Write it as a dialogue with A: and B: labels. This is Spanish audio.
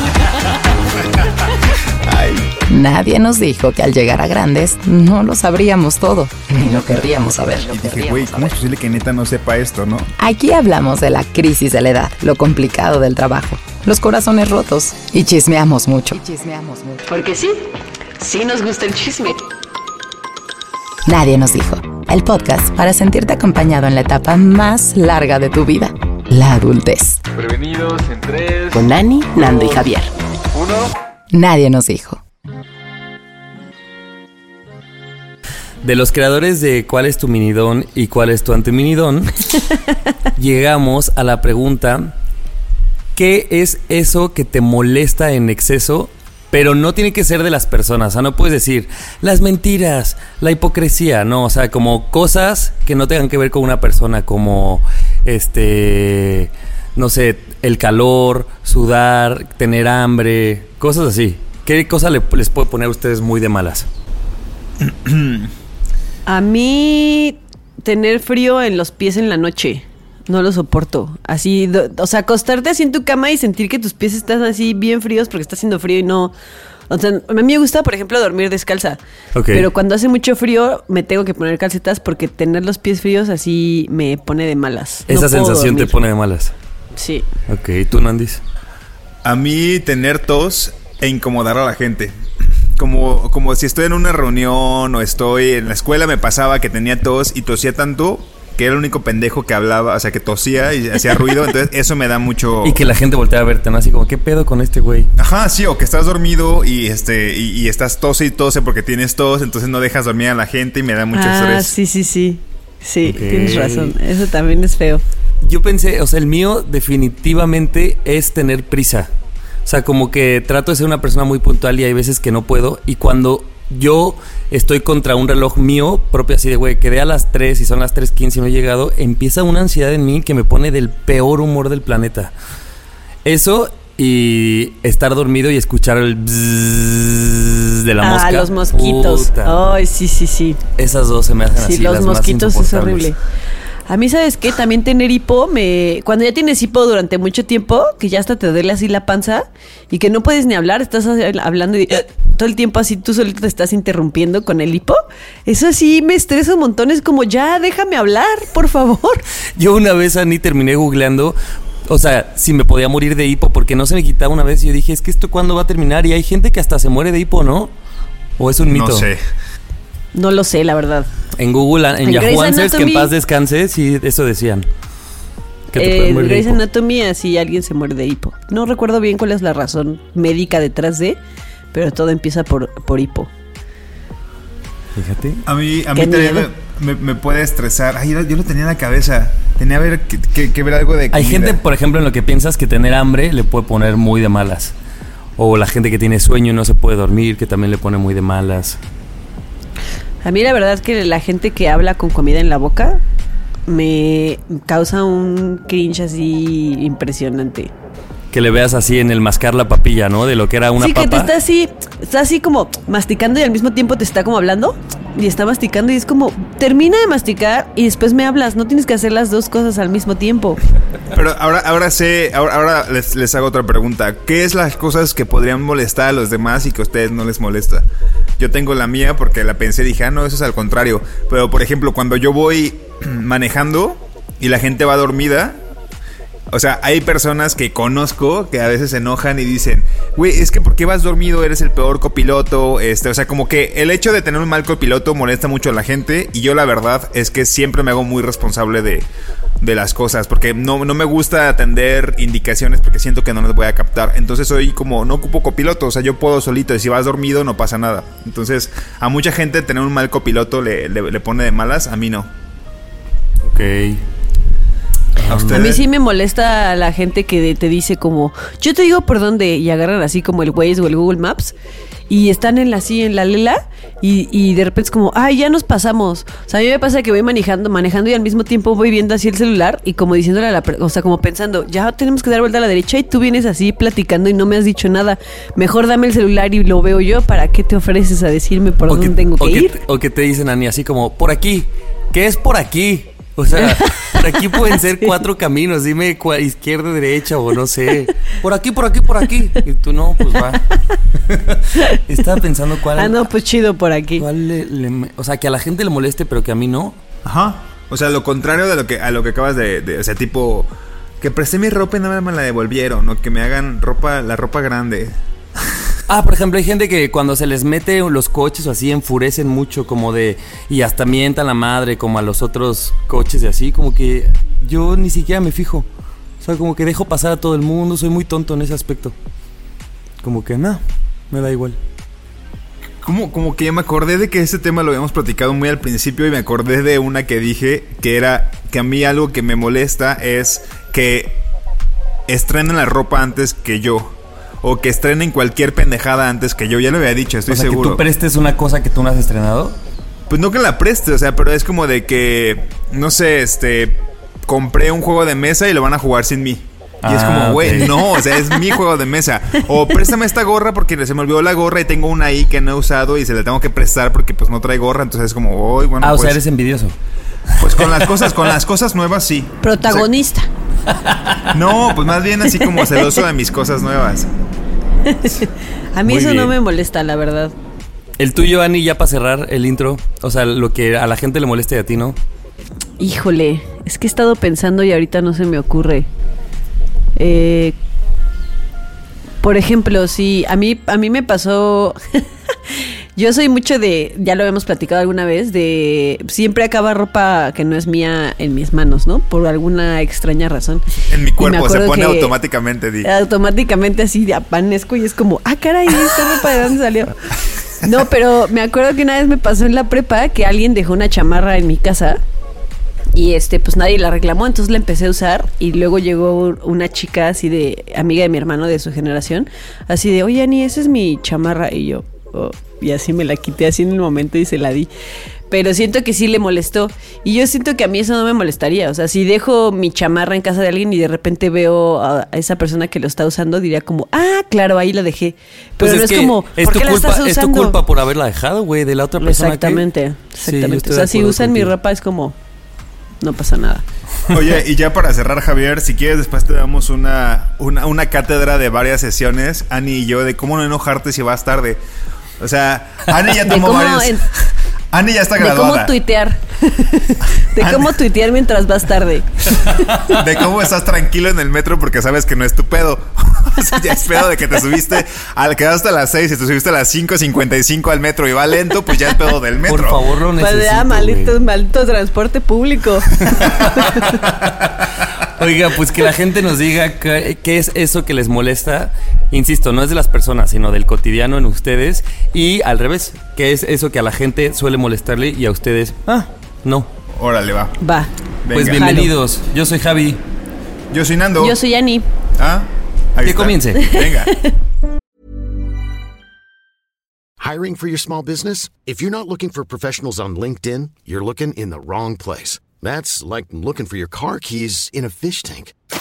A: Ay,
B: Nadie nos dijo que al llegar a grandes no lo sabríamos todo, ni lo querríamos saber.
A: y dije, güey, ¿cómo es posible que neta no sepa esto, no?
B: Aquí hablamos de la crisis de la edad, lo complicado del trabajo, los corazones rotos y chismeamos mucho. chismeamos mucho.
C: Porque sí, sí nos gusta el chisme.
B: Nadie nos dijo. El podcast para sentirte acompañado en la etapa más larga de tu vida, la adultez.
D: Prevenidos en 3,
B: Con Nani, Nando y Javier.
D: 1.
B: Nadie nos dijo.
E: De los creadores de cuál es tu minidón y cuál es tu antiminidón, llegamos a la pregunta: ¿qué es eso que te molesta en exceso? Pero no tiene que ser de las personas. O sea, no puedes decir las mentiras, la hipocresía, no. O sea, como cosas que no tengan que ver con una persona, como este. No sé, el calor, sudar, tener hambre, cosas así. ¿Qué cosa le- les puede poner a ustedes muy de malas?
C: A mí tener frío en los pies en la noche. No lo soporto. Así, do- o sea, acostarte así en tu cama y sentir que tus pies están así bien fríos porque está haciendo frío y no. O sea, a mí me gusta, por ejemplo, dormir descalza. Pero cuando hace mucho frío, me tengo que poner calcetas porque tener los pies fríos así me pone de malas.
E: Esa sensación te pone de malas.
C: Sí.
E: Ok, ¿tú, Nandis?
A: A mí tener tos e incomodar a la gente. Como, como si estoy en una reunión o estoy en la escuela me pasaba que tenía tos y tosía tanto que era el único pendejo que hablaba, o sea, que tosía y hacía ruido, entonces eso me da mucho...
E: Y que la gente voltea a verte, ¿no? Así como, ¿qué pedo con este güey?
A: Ajá, sí, o que estás dormido y este y, y estás tose y tose porque tienes tos, entonces no dejas dormir a la gente y me da mucho
C: ah,
A: estrés.
C: sí, sí, sí. Sí,
E: Ok.
C: tienes razón. Eso también es feo.
E: Yo pensé, o sea, el mío definitivamente es tener prisa. O sea, como que trato de ser una persona muy puntual y hay veces que no puedo. Y cuando yo estoy contra un reloj mío propio, así de, güey, quedé a las 3 y son las 3.15 y no he llegado, empieza una ansiedad en mí que me pone del peor humor del planeta. Eso y estar dormido y escuchar el bzzz de la mosca.
C: ah, los mosquitos. Ay, sí, sí, sí.
E: Esas dos se me hacen
C: Sí,
E: así
C: los
E: las más
C: mosquitos es horrible. A mí, ¿sabes qué? También tener hipo, me... cuando ya tienes hipo durante mucho tiempo, que ya hasta te duele así la panza y que no puedes ni hablar, estás hablando y todo el tiempo así tú solito te estás interrumpiendo con el hipo. Eso sí me estresa un montón, es como, ya, déjame hablar, por favor.
E: Yo una vez, Ani, terminé googleando, o sea, si me podía morir de hipo, porque no se me quitaba una vez. Y yo dije, es que esto cuándo va a terminar. Y hay gente que hasta se muere de hipo, ¿no? ¿O es un mito?
A: No sé.
C: No lo sé, la verdad.
E: En Google, en,
C: En
E: Yahoo Answers, que en paz descanse, sí, eso decían. Que te
C: Eh,
E: puedes
C: En
E: morir de
C: Grey's. Anatomy así alguien se muere de hipo. No recuerdo bien cuál es la razón médica detrás de, pero todo empieza por, por hipo.
E: Fíjate.
A: A mí, a mí también. Me, puede estresar. Ay, yo, yo lo tenía en la cabeza. Tenía que ver, que, que- que ver algo de
E: Hay
A: comida.
E: gente, por ejemplo, en lo que piensas que tener hambre le puede poner muy de malas. O la gente que tiene sueño y no se puede dormir, que también le pone muy de malas.
C: A mí la verdad es que la gente que habla con comida en la boca me causa un cringe así impresionante.
E: Que le veas así en el mascar la papilla, ¿no? De lo que era una
C: sí,
E: papa.
C: que te está así, está así como masticando y al mismo tiempo te está como hablando y está masticando y es como, termina de masticar y después me hablas, no tienes que hacer las dos cosas al mismo tiempo.
A: Pero ahora, ahora sé, ahora, ahora les, les hago otra pregunta. ¿Qué es las cosas que podrían molestar a los demás y que a ustedes no les molesta? Yo tengo la mía porque la pensé y dije, ah, no, eso es al contrario. Pero, por ejemplo, cuando yo voy manejando y la gente va dormida, o sea, hay personas que conozco que a veces se enojan y dicen, güey, es que ¿por qué vas dormido? Eres el peor copiloto. Este, o sea, como que el hecho de tener un mal copiloto molesta mucho a la gente. Y yo la verdad es que siempre me hago muy responsable de, de las cosas. Porque no, no me gusta atender indicaciones porque siento que no las voy a captar. Entonces soy como, no ocupo copiloto. O sea, yo puedo solito. Y si vas dormido no pasa nada. Entonces, a mucha gente tener un mal copiloto le, le- le pone de malas. A mí no.
E: Ok.
A: ¿A?
C: A mí sí me molesta la gente que te dice como, yo te digo por dónde, y agarran así como el Waze o el Google Maps, y están en la, así en la lela, y, y de repente es como, ay, ya nos pasamos. O sea, a mí me pasa que voy manejando, manejando y al mismo tiempo voy viendo así el celular, y como diciéndole a la, o sea, como pensando, ya tenemos que dar vuelta a la derecha, y tú vienes así platicando y no me has dicho nada. Mejor dame el celular y lo veo yo, ¿para qué te ofreces a decirme por
E: O
C: dónde
E: que,
C: tengo que
E: que
C: ir?
E: o que te dicen, Ani, así como, por aquí. ¿Qué es por aquí? O sea, por aquí pueden ser cuatro caminos. Dime cua- izquierda, derecha o no sé. Por aquí, por aquí, por aquí. Y tú no, pues va. Estaba pensando cuál.
C: Ah, no, pues chido por aquí.
E: cuál le- le- o sea, que a la gente le moleste, pero que a mí no.
A: Ajá. O sea, lo contrario de lo que a lo que acabas de, de- o sea, tipo que presté mi ropa y nada más me la devolvieron, o que me hagan ropa la ropa grande.
E: Ah, por ejemplo, hay gente que cuando se les mete los coches o así enfurecen mucho, como de. Y hasta mientan la madre, como a los otros coches y así, como que yo ni siquiera me fijo. O sea, como que dejo pasar a todo el mundo, soy muy tonto en ese aspecto. Como que nada, me da igual.
A: Como, como que me acordé de que ese tema lo habíamos platicado muy al principio y me acordé de una que dije que era que a mí algo que me molesta es que estrenen la ropa antes que yo. O que estrenen cualquier pendejada antes que yo. Ya lo había dicho, estoy
E: o sea,
A: seguro.
E: que tú prestes una cosa que tú no has estrenado.
A: Pues no que la preste, o sea, pero es como de que, no sé, este, compré un juego de mesa y lo van a jugar sin mí. Y es
E: Ah,
A: como, güey,
E: ok.
A: no, o sea, es mi juego de mesa. O préstame esta gorra porque se me olvidó la gorra y tengo una ahí que no he usado y se la tengo que prestar porque pues no trae gorra. Entonces es como, uy, bueno,
E: ah, o sea,
A: pues,
E: eres envidioso.
A: Pues con las cosas, con las cosas nuevas sí.
C: Protagonista.
A: O sea, no, pues más bien así como celoso de mis cosas nuevas.
C: A mí
E: Muy
C: eso no me molesta, la verdad.
E: El tuyo, Ani, ya para cerrar el intro. O sea, lo que a la gente le moleste y a ti, ¿no?
C: Híjole, es que he estado pensando y ahorita no se me ocurre. Eh, por ejemplo, si a mí, a mí me pasó. Yo soy mucho de, ya lo habíamos platicado alguna vez, de siempre acaba ropa que no es mía en mis manos, ¿no? Por alguna extraña razón.
A: En mi cuerpo se pone automáticamente. di.
C: Automáticamente así de apanezco y es como, ah, caray, ¿esta ropa de dónde salió? No, pero me acuerdo que una vez me pasó en la prepa que alguien dejó una chamarra en mi casa y este, pues nadie la reclamó, entonces la empecé a usar y luego llegó una chica así de, amiga de mi hermano de su generación, así de, oye, Ani, esa es mi chamarra y yo, "Oh", y así me la quité así en el momento y se la di. Pero siento que sí le molestó. Y yo siento que a mí eso no me molestaría. O sea, si dejo mi chamarra en casa de alguien y de repente veo a a esa persona que lo está usando, diría como, ah, claro, ahí la dejé. Pero
E: Pues
C: no es, como,
E: es
C: ¿por
E: tu
C: qué la
E: culpa, es tu culpa por haberla dejado, güey, de la otra persona. que-
C: Exactamente,
E: Sí,
C: exactamente. o sea, si usan mi ropa es como, no pasa nada.
A: Oye, y ya para cerrar, Javier, si quieres, después te damos una, una, una cátedra de varias sesiones, Ani y yo, de cómo no enojarte si vas tarde. O sea, Ani ya
C: De
A: tomó
C: cómo
A: varios.
C: en-
A: Ani ya está
C: De
A: graduada.
C: cómo tuitear. de
E: Ah,
C: cómo tuitear mientras vas tarde.
A: De cómo estás tranquilo en el metro porque sabes que no es tu pedo. o sea, ya es pedo de que te subiste, al quedaste a las 6 y te subiste a las 5.55 al metro y va lento, pues ya es pedo del metro.
E: Por favor, lo
C: Pues
E: necesito,
C: ya, maldito, maldito transporte público.
E: Oiga, pues que la gente nos diga qué, qué es eso que les molesta. Insisto, no es de las personas, sino del cotidiano en ustedes. Y al revés, qué es eso que a la gente suele molestarle y a ustedes, ah, no.
A: Órale, va.
C: Va.
E: Pues bienvenidos. Yo soy Javi.
A: Yo soy Nando.
C: Yo soy Ani.
A: ¿Ah? Ahí
E: Que
A: está.
E: comience.
A: Venga.
F: Hiring for your small business? If you're not looking for professionals on LinkedIn, you're looking in the wrong place. That's like looking for your car keys in a fish tank.